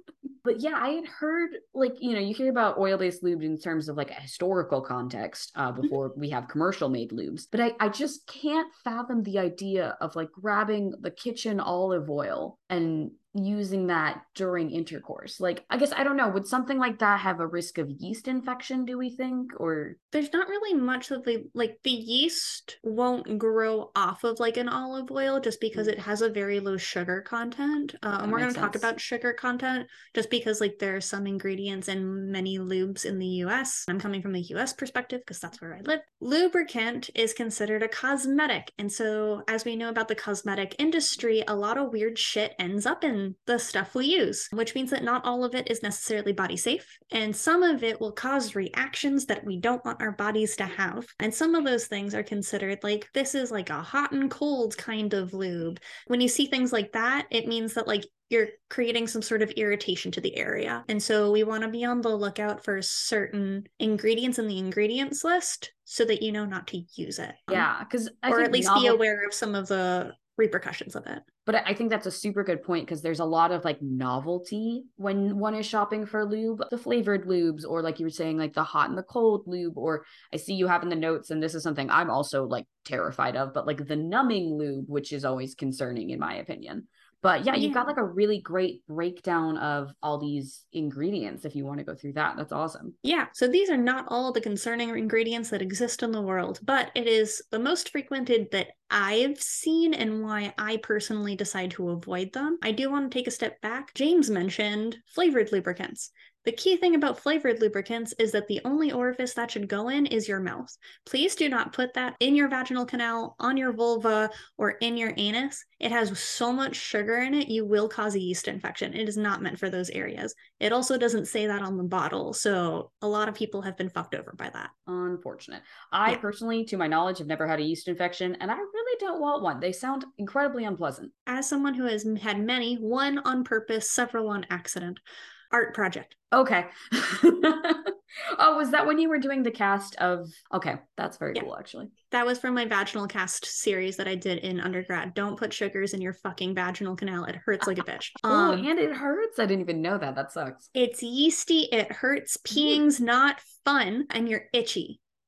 But yeah, I had heard like you know you hear about oil based lubes in terms of like a historical context uh, mm-hmm. before we have commercial made lubes, but I I just can't fathom the idea of like grabbing the kitchen olive oil and using that during intercourse. Like, I guess I don't know. Would something like that have a risk of yeast infection? Do we think, or there's not really much that they like. The yeast won't grow off of like an olive oil just because mm-hmm. it has a very low sugar content. Uh, and we're going to talk about sugar content just because like there are some ingredients in many lubes in the U.S. I'm coming from the U.S. perspective because that's where I live. Lubricant is considered a cosmetic, and so as we know about the cosmetic industry, a lot of weird shit ends up in Um, the stuff we use, which means that not all of it is necessarily body safe. And some of it will cause reactions that we don't want our bodies to have. And some of those things are considered like this is like a hot and cold kind of lube. When you see things like that, it means that like you're creating some sort of irritation to the area. And so we want to be on the lookout for certain ingredients in the ingredients list so that you know not to use it. Yeah, because or at least novel- be aware of some of the repercussions of it. But I think that's a super good point because there's a lot of like novelty when one is shopping for lube, the flavored lubes, or like you were saying, like the hot and the cold lube, or I see you have in the notes, and this is something I'm also like terrified of, but like the numbing lube, which is always concerning in my opinion. But yeah, you've got like a really great breakdown of all these ingredients if you want to go through that. That's awesome. Yeah. So these are not all the concerning ingredients that exist in the world, but it is the most frequented that I've seen and why I personally decide to avoid them. I do want to take a step back. James mentioned flavored lubricants. The key thing about flavored lubricants is that the only orifice that should go in is your mouth. Please do not put that in your vaginal canal, on your vulva, or in your anus. It has so much sugar in it, you will cause a yeast infection. It is not meant for those areas. It also doesn't say that on the bottle. So a lot of people have been fucked over by that. Unfortunate. I yeah. personally, to my knowledge, have never had a yeast infection, and I really don't want one. They sound incredibly unpleasant. As someone who has had many, one on purpose, several on accident, art project. Okay. oh, was that when you were doing the cast of? Okay, that's very yeah. cool, actually. That was from my vaginal cast series that I did in undergrad. Don't put sugars in your fucking vaginal canal. It hurts like a bitch. oh, um, and it hurts. I didn't even know that. That sucks. It's yeasty. It hurts. Peeing's not fun, and you're itchy.